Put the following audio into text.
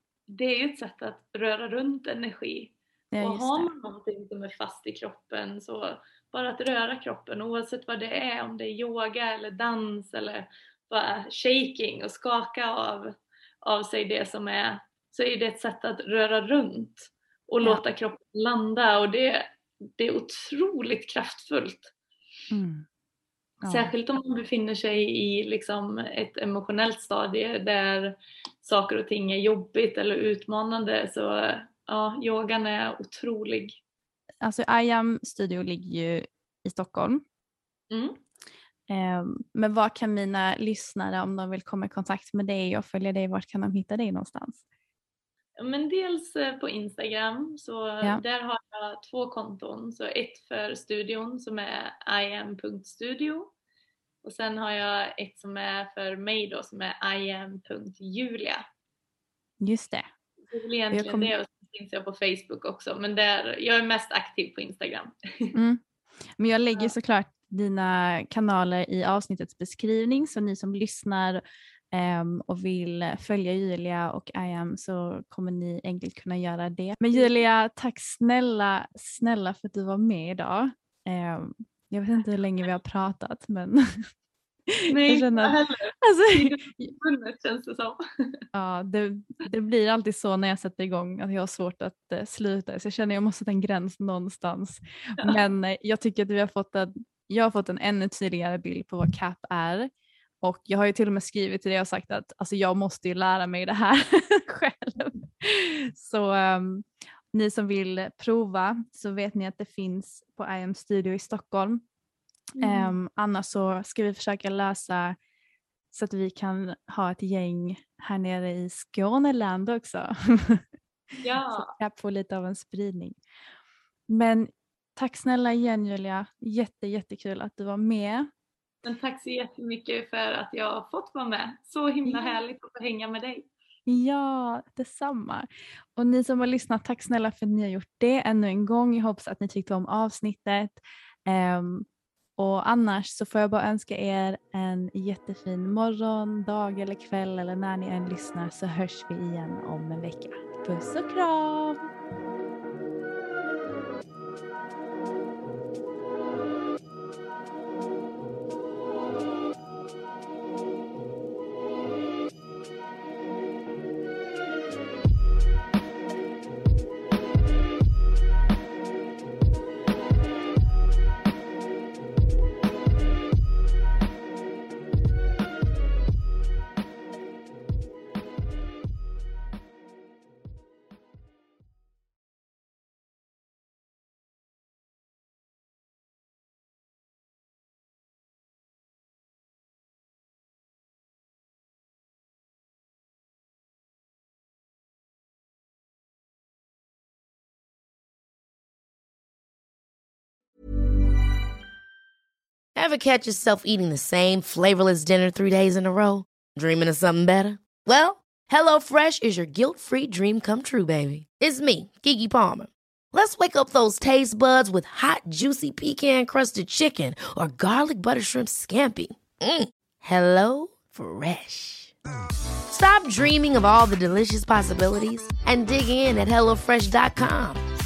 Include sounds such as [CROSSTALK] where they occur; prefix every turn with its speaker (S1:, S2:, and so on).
S1: det är ju ett sätt att röra runt energi. Ja, och har man någonting som är fast i kroppen så bara att röra kroppen oavsett vad det är, om det är yoga eller dans eller bara shaking och skaka av, av sig det som är, så är det ett sätt att röra runt och ja. låta kroppen landa och det, det är otroligt kraftfullt. Mm. Ja. Särskilt om man befinner sig i liksom ett emotionellt stadie där saker och ting är jobbigt eller utmanande så ja, yogan är otrolig.
S2: Alltså IAM studio ligger ju i Stockholm. Mm. Um, men vad kan mina lyssnare om de vill komma i kontakt med dig och följa dig, vart kan de hitta dig någonstans?
S1: Men dels eh, på Instagram, så ja. där har jag två konton. Så ett för studion som är iam.studio och sen har jag ett som är för mig då som är iam.julia.
S2: Just det.
S1: Det är väl egentligen kom... det och så finns jag på Facebook också men där, jag är mest aktiv på Instagram. [LAUGHS]
S2: Mm. Men jag lägger såklart dina kanaler i avsnittets beskrivning så ni som lyssnar um, och vill följa Julia och IAM så kommer ni enkelt kunna göra det. Men Julia, tack snälla, snälla för att du var med idag. Um, jag vet inte hur länge vi har pratat men [LAUGHS]
S1: Nej, jag känner. Alltså, Bundet [LAUGHS] känns det som. [LAUGHS]
S2: Ja, det, det, blir alltid så när jag sätter igång att jag har svårt att uh, sluta så jag känner att jag måste sätta en gräns någonstans. Ja. Men uh, jag tycker att vi har fått en, jag har fått en ännu tydligare bild på vad CAP är och jag har ju till och med skrivit till dig och sagt att alltså, jag måste ju lära mig det här [LAUGHS] själv. Så um, ni som vill prova så vet ni att det finns på IM Studio i Stockholm. Mm. Um, annars så ska vi försöka lösa så att vi kan ha ett gäng här nere i Skåneland också. [LAUGHS]
S1: Ja.
S2: så jag får lite av en spridning. Men tack snälla igen Julia, jätte jättekul att du var med.
S1: Men tack så jättemycket för att jag har fått vara med. Så himla härligt att få hänga med dig.
S2: Ja, detsamma. Och ni som har lyssnat, tack snälla för att ni har gjort det ännu en gång. Jag hoppas att ni tyckte om avsnittet. Ehm, och annars så får jag bara önska er en jättefin morgon, dag eller kväll eller när ni än lyssnar så hörs vi igen om en vecka. Puss och kram!
S3: Ever catch yourself eating the same flavorless dinner three days in a row? Dreaming of something better? Well, HelloFresh is your guilt-free dream come true, baby. It's me, Kiki Palmer. Let's wake up those taste buds with hot, juicy pecan-crusted chicken or garlic butter shrimp scampi. Mm. Hello Fresh. Stop dreaming of all the delicious possibilities and dig in at HelloFresh.com.